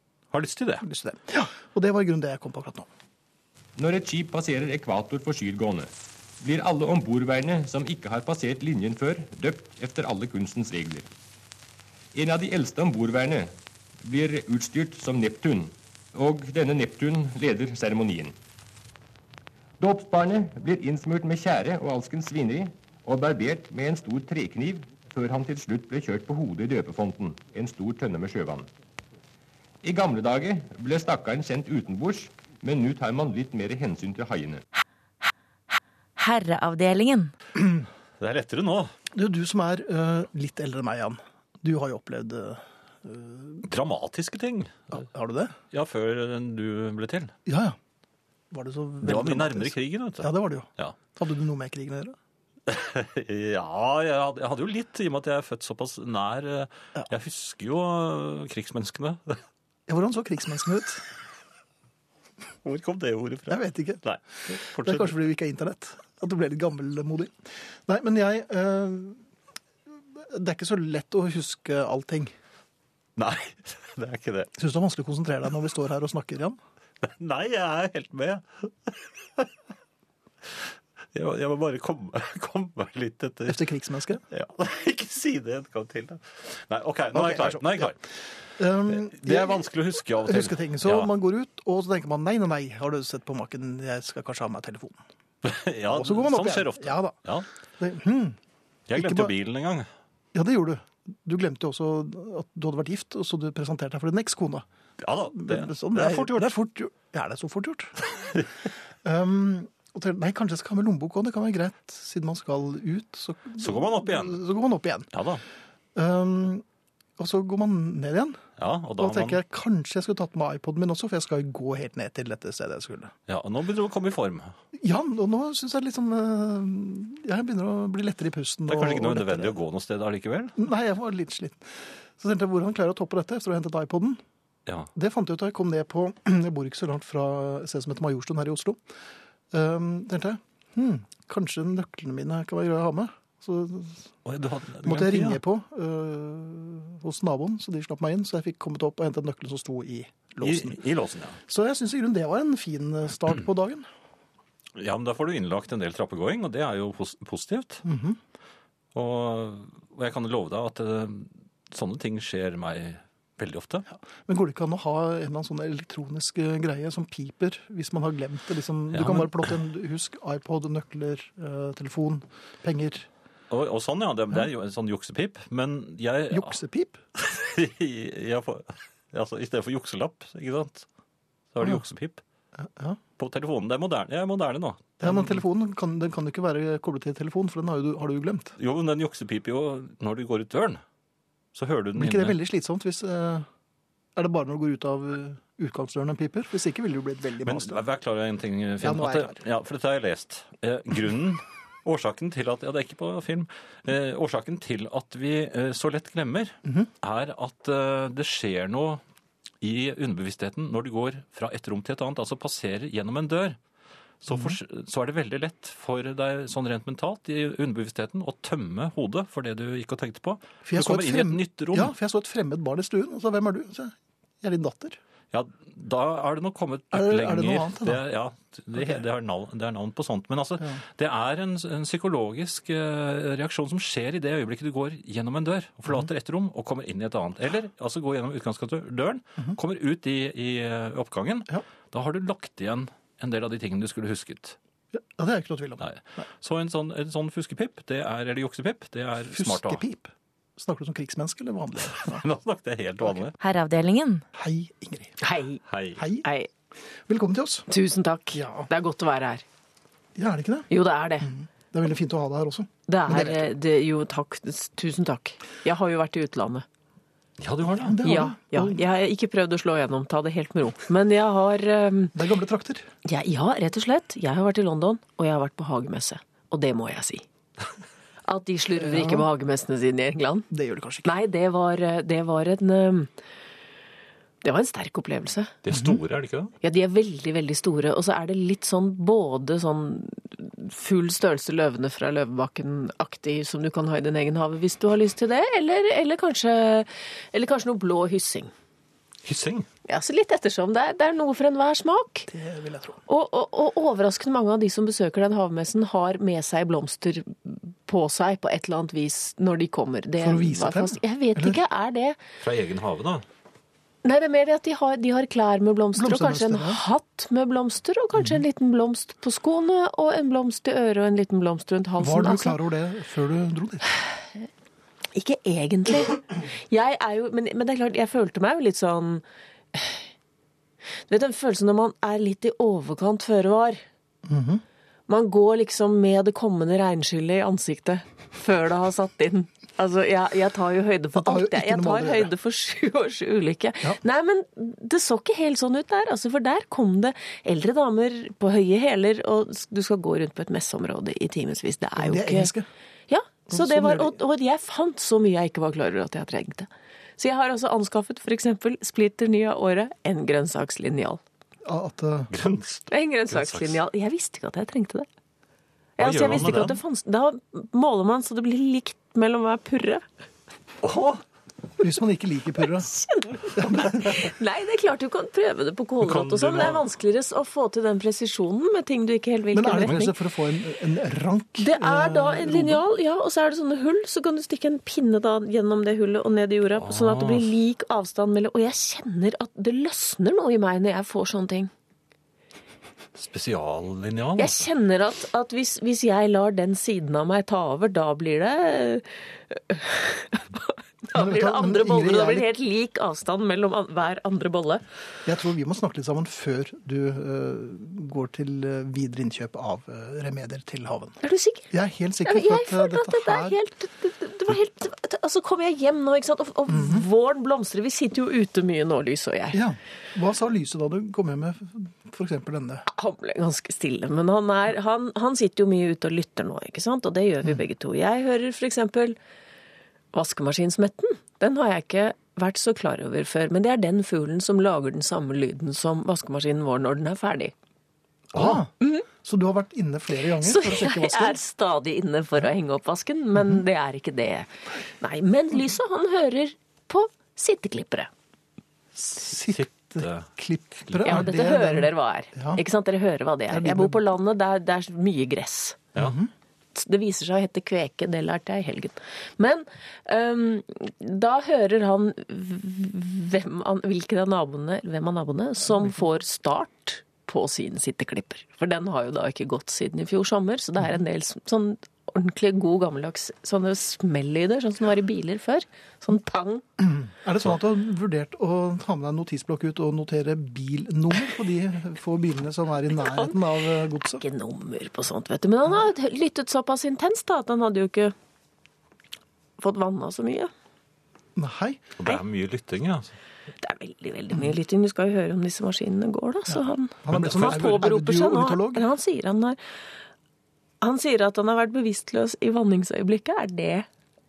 Har lyst til det. lyst til det. Og det var i grunnen det jeg kom på akkurat nå. Når et skip passerer ekvator for sydgående, blir alle ombordværende som ikke har passert linjen før, døpt efter alle kunstens regler. En av de eldste ombordværende blir utstyrt som Neptun, og denne Neptun leder seremonien. Dåpsbarnet blir innsmurt med tjære og alskens svineri og barbert med en stor trekniv før han til slutt ble kjørt på hodet i døpefonten, en stor tønne med sjøvann. I gamle dager ble stakkaren sendt utenbords, men nå tar man litt mer hensyn til haiene. Herreavdelingen. Det er lettere nå. Det er jo du som er eh, litt eldre enn meg, Jan. Du har jo opplevd eh, Dramatiske ting. Har du det? Ja, før du ble til. Ja, ja. Var det så Det var mye nærmere dramatisk? krigen, vet du. Ja, det var det jo. Ja. Hadde du noe med krigen å gjøre? Ja, jeg hadde, jeg hadde jo litt, i og med at jeg er født såpass nær. eh, Jeg husker jo eh, krigsmenneskene. Ja, hvordan så krigsmenneskene ut? Hvor kom det ordet fra? Jeg vet ikke. Nei, Det er fortsett. kanskje fordi vi ikke har internett. At du ble litt gammelmodig. Nei, men jeg eh, Det er ikke så lett å huske allting. Nei, det er ikke det. Syns du det er vanskelig å konsentrere deg når vi står her og snakker, Jan? Nei, jeg er helt med. Jeg må, jeg må bare komme, komme meg litt etter. Efter krigsmennesket? Ja, ikke si det en gang til. da. Nei, OK, nå er Ok, jeg klar. Nå er jeg klar. Um, Det er vanskelig å huske av og til. Huske ting. Så ja. man går ut, og så tenker man nei, nei, nei, har du sett på maken, jeg skal kanskje ha meg telefonen. ja, Og så går man opp sånn skjer igjen. ofte. Ja da. Ja. Det, hmm, Jeg Ikke glemte bare- jo bilen en gang. ja, det gjorde du. Du glemte jo også at du hadde vært gift, og så du presenterte deg for din ekskone. Ja da, det, Sånn, det er fort gjort. Det er fort gjort. Ja, det er så fort gjort. um, og tenker, nei, kanskje jeg skal ha med lommebok òg. Det kan være greit, siden man skal ut. Så, Så går man opp igjen. så går man opp igjen. Ja da. Um, og så går man ned igjen. Ja, Da og da og da har man... tenker jeg kanskje jeg skulle tatt med iPoden min også, for jeg skal jo gå helt ned til dette stedet jeg skulle. Ja, og nå begynner du å komme i form. Ja, og nå syns jeg litt sånn eh, Jeg begynner å bli lettere i pusten. Det er kanskje ikke noe og- og lettere. nødvendig å gå noe sted allikevel? Nei, jeg var litt sliten. Så tenkte jeg hvordan klarer jeg å toppe dette etter å ha hentet iPoden? Ja. Det fant jeg ut da jeg kom ned på Jeg bor ikke så langt fra et sted som heter Majorstuen her i Oslo. Um, tenkte jeg hm, kanskje nøklene mine kan være greie å ha med. Så Oi, du hadde- måtte jeg Ja. ringe på øh, hos naboen, så de slapp meg inn. Så jeg fikk kommet opp og hentet nøkkelen som sto i låsen. I, I låsen, ja. Så jeg syns i grunnen det var en fin eh, start på dagen. Ja, men da får du innlagt en del trappegåing, og det er jo pos positivt. Mhm. og, og jeg kan love deg at eh, sånne ting skjer meg veldig ofte. Men går det ikke an å ha en eller annen sånn elektronisk eh, greie som piper hvis man har glemt det? Liksom, Ja, du kan men- bare plotte en husk iPod, nøkler, eh, telefon, penger. Og, og sånn, ja. Det, det er jo en sånn juksepip. Men jeg Juksepip? jeg får, altså, I stedet for jukselapp, ikke sant, så har du Ja. juksepip Ja. på telefonen. Det er moderne, jeg er moderne nå. Ja, men telefonen kan, den kan jo ikke være koblet til telefonen, for den har, jo, du- har du jo glemt. Jo, men den juksepiper jo når du går ut døren. Så hører du den Blir ikke det inne. veldig slitsomt hvis eh, Er det bare når du går ut av eh, utgangsdøren den piper? Hvis ikke ville det jo blitt veldig Men masete. vær klar over en ting, Finn. Ja, nå er jeg at det- ja, for dette har jeg lest. Eh, grunnen, årsaken til at, ja det er ikke på film, eh, årsaken til at vi eh, så lett glemmer, Mhm. er at eh, det skjer noe i underbevisstheten når du går fra et rom til et annet, altså passerer gjennom en dør. Så, fors- Mhm. så er det veldig lett for deg sånn rent mentalt i underbevisstheten å tømme hodet for det du gikk og tenkte på. For Du jeg så kommer et inn i et frem- nytt rom. Ja, for jeg så et fremmed barn i stuen, og så hvem er du? Så, jeg, jeg er din datter. Ja, da er det nok kommet Er det- litt lenger. er det noe annet, da? Det, ja, det, det, er navn, det er navn på sånt. Men altså, det er en, en psykologisk eh, reaksjon som skjer i det øyeblikket du går gjennom en dør, og Mhm. forlater ett rom og kommer inn i et annet. Eller altså går gjennom utgangsdøren, kommer ut i, i eh, oppgangen. Mhm. Ja. Da har du lagt igjen en del av de tingene du skulle husket. Ja, det er jeg ikke noe tvil om. Nei. Så en sånn, en sånn fuskepip, det er, eller juksepipp, det er smart å ha. Fuskepip. Snakker du som krigsmenneske eller vanlig? Ja. Nå snakket jeg helt vanlig. Herreavdelingen. Hei, Ingrid. Hei. Hei. Hei. Hei. Velkommen til oss. Tusen takk. Ja. Det er godt å være her. Ja, er det ikke det? Jo, det er det. Det er veldig fint å ha deg her også. Det Men det er eh, det, Jo, takk. Tusen takk. Jeg har jo vært i utlandet. Ja, du har det. Det, har Ja, du. ja. Jeg har ikke prøvd å slå gjennom. Ta det helt med ro. Men jeg har eh, det er gamle trakter. Ja, ja, rett og slett. Jeg har vært i London, og jeg har vært på hagemesse. Og det må jeg si. At de slurver ikke med hagemessene sine i England. Det gjør det kanskje ikke. Nei, det var, det var en eh, ehm, Det var en sterk opplevelse. De er store, er de ikke det? Ja, de er veldig, veldig store. Og så er det litt sånn både sånn full størrelse løvene fra Løvebakken-aktig som du kan ha i din egen hage hvis du har lyst til det, eller, eller, kanskje, eller kanskje noe blå hyssing. Hyssing. Ja, så litt ettersom. Det er, det er noe for enhver smak. Det vil jeg tro. Og, og, og overraskende mange av de som besøker den havmessen, har med seg blomster på seg på et eller annet vis når de kommer. Det For å vise var frem, fast- Jeg vet ikke, er det Fra egen hage, da. Nei, det er mer det at de har, de har klær med blomster, og kanskje en Blomstermønster, ja. Mm. hatt med blomster, og kanskje en liten blomst på skoene, og en blomst i øret, og en liten blomst rundt halsen. Var du Altså, klar over det før du dro dit? Ikke egentlig. Jeg er jo, men, men det er klart, jeg følte meg jo litt sånn Du vet den følelsen når man er litt i overkant føre var? Mhm. Man går liksom med det kommende regnskyllet i ansiktet før det har satt inn. Altså, jeg, jeg tar jo høyde for Det har jo alt. Jeg, ikke jeg noe med tar det å gjøre. høyde for sju års ulykke. Nei, men det så ikke helt sånn ut der, altså, for der kom det eldre damer på høye hæler, og s- du skal gå rundt på et messeområde i timevis. Det er jo De er ikke engelske. ja, så sånn det var, gjør og, og jeg fant så mye jeg ikke var klar over at jeg trengte. Så jeg har også anskaffet f.eks. splitter ny av året en grønnsakslinjal. At, eh, Grønst. En grønnsakslinjal. Jeg visste ikke at jeg trengte det. Hva altså, gjør jeg man visste med ikke at den? det fanns. Da måler man så det blir likt mellom hver purre. hvis man ikke liker purre. Nei, det er klart du kan prøve det på kan kålrot og sånn, du men det er nå- vanskeligere å få til den presisjonen med ting du ikke helt vil Men er hvilken det retning. kanskje for å få en, en rank Det er da eh, en rode? linjal, ja, og så er det sånne hull. Så kan du stikke en pinne da gjennom det hullet og ned i jorda, sånn at det Ah. blir lik avstand mellom Og jeg kjenner at det løsner noe i meg når jeg får sånne ting. Spesiallinjal. Jeg kjenner at, at hvis, hvis jeg lar den siden av meg ta over, da blir det Da Men vet du blir det hva, men andre Ingrid, boller, og da jeg er blir det helt lik avstand mellom an hver andre bolle. Eh, Jeg tror vi må snakke litt sammen før du eh, går til eh, videre innkjøp av eh, remedier til haven. Er du sikker? Jeg er helt Ja, sikker men på jeg at eh, føler dette at dette er her helt det, det- det var helt Altså, kommer jeg hjem nå, ikke sant, og, og Mhm. våren blomstrer. Vi sitter jo ute mye nå, Lys og jeg. ja. Hva sa lyset da du kom hjem med f.eks. denne? Han ble ganske stille, men han, er, han, han sitter jo mye ute og lytter nå, ikke sant? Og det gjør Mm. vi begge to. Jeg hører for eksempel vaskemaskinsmetten. Den har jeg ikke vært så klar over før, men det er den fuglen som lager den samme lyden som vaskemaskinen vår når den er ferdig. Ah, Så du har vært inne flere ganger Mm-hmm. Så for å sjekke jeg vasken? Mhm. er stadig inne for å henge opp vasken, men det er ikke det. Nei, men lyset han hører på sitteklippere. Sitteklippere? Ja, er dette det hører den- dere hva er. Ja. Ikke sant? Dere hører hva det er. Jeg bor på landet, det er, det er mye gress. Mhm. Det viser seg å hete kveke, det lærte jeg i helgen. Men øhm, da hører han hvem, han- hvilken av naboene, hvem av naboene Mhm. som får start på sin sitteklipper. For den har jo da ikke gått siden i fjor sommer, så det er en del s- sånn ordentlig god gammeldags sånne smellyder, sånn som det var i biler før. Sånn pang. Er det sånn at du har vurdert å ta med deg en notisblokk ut og notere bilnummer på de få bilene som er i nærheten av eh, godset? ikke nummer på sånt, vet du. Men han har lyttet såpass intenst da, at han hadde jo ikke fått vanna så mye. Nei. Og det er mye lytting, ja. altså. Det er veldig, veldig mye lytting. Du skal jo høre om disse maskinene går, da. Så han, Han er blitt sånn som han en påberoper seg nå. audioornitolog. Men han sier han, har, han sier at han har vært bevisstløs i vanningsøyeblikket. Er det,